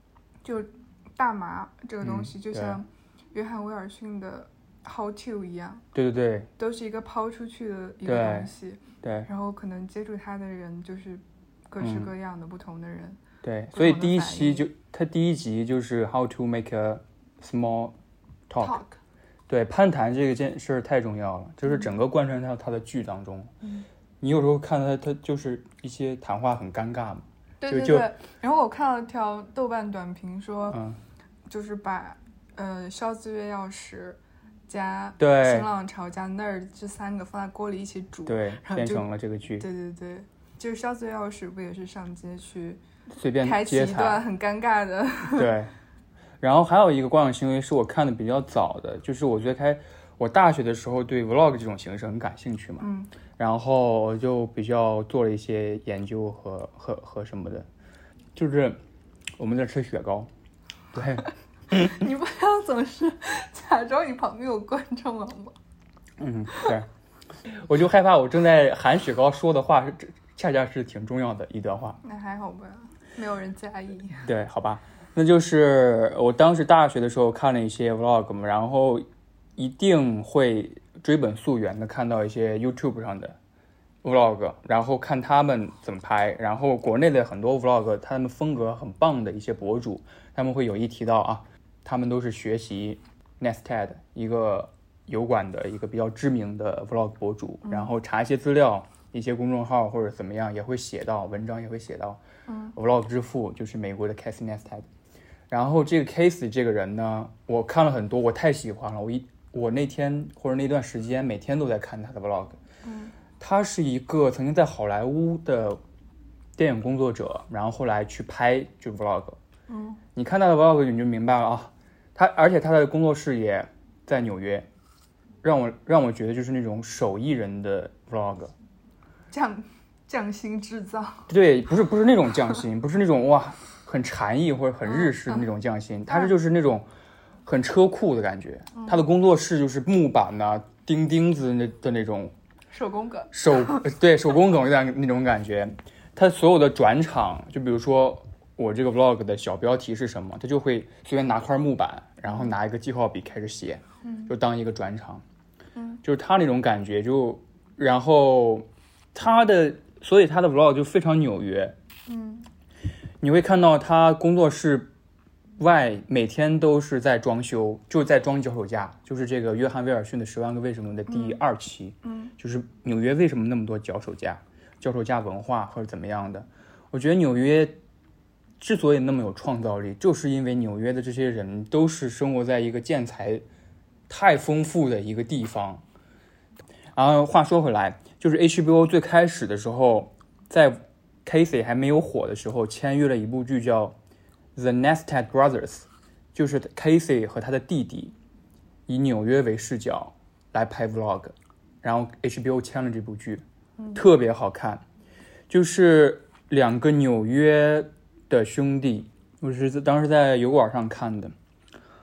就大麻这个东嗯西，就对像约翰·威尔逊的《How to》一样，对对对都是一个抛出去的一个对东西。对然后可能接触他的人就是各式嗯各样的不同的人。对，不所以同的第一反期应就他第一集就是 How to make a small talk，, Talk，对攀谈这个件事儿太重要了，就是整个贯穿到他的剧当中。嗯你有时候看他，他就是一些谈话很尴尬嘛，对就对就对。然后我看了条豆瓣短评说，嗯，就是把呃硝子月曜石加对新浪潮加 nerd 这三个放在锅里一起煮。对，后变就成了这个剧，对对对就是硝子月曜石不也是上街去随便开启接一谈段。很尴尬的？ 对，然后还有一个观影行为是我看的比较早的，就是我最开我大学的时候对 vlog 这种形式很感兴趣嘛，嗯，然后我就比较做了一些研究和和和什么的，就是我们在吃雪糕，对，你不要总是假装你旁边有观众好吗？嗯，对，我就害怕我正在含雪糕说的话是这恰恰是挺重要的一段话，那还好吧，没有人在意。 对，好吧，那就是我当时大学的时候看了一些 vlog 嘛，然后一定会追本溯源的看到一些 YouTube 上的 vlog，然后看他们怎么拍，然后国内的很多 vlog，他们风格很棒的一些博主，他们会有意提到啊，他们都是学习 Nested 一个油管的一个比较知名的 vlog 博主，然后查一些资料，一些公众号或者怎么样也会写到，文章也会写到。Vlog 之父就是美国的 Casey Neistat。然后这个 Casey 这个人呢，我看了很多，我太喜欢了。我一我那天或者那段时间每天都在看他的 Vlog。他是一个曾经在好莱坞的电影工作者，然后后来去拍就 Vlog。嗯，你看他的 Vlog 你就明白了啊。他而且他的工作室也在纽约，让我让我觉得就是那种手艺人的 vlog，匠匠心制造，对，不是不是那种匠心，不是那种哇很禅意或者很日式的那种匠心，它是就是那种很车库的感觉。他的工作室就是木板呐、钉钉子那的那种手工梗，手，呃对手工梗的那种感觉。它所有的转场，就比如说我这个 vlog 的小标题是什么，它就会随便拿块木板，然后拿一个记号笔开始写，就当一个转场。嗯，就是他那种感觉就，然后他的，所以他的 vlog 就非常纽约。嗯，你会看到他工作室外每天都是在装修，就在装脚手架，就是这个约翰威尔逊的《十万个为什么》的第二期，嗯，就是纽约为什么那么多脚手架，脚手架文化或者怎么样的。我觉得纽约之所以那么有创造力，就是因为纽约的这些人都是生活在一个建材太丰富的一个地方。然后话说回来，就是 HBO 最开始的时候，在 Casey 还没有火的时候，签约了一部剧叫《The Nested Brothers》，就是 Casey 和他的弟弟以纽约为视角来拍 vlog，然后 HBO 签了这部剧，特别好看，就是两个纽约的兄弟，我是在当时在油管上看的。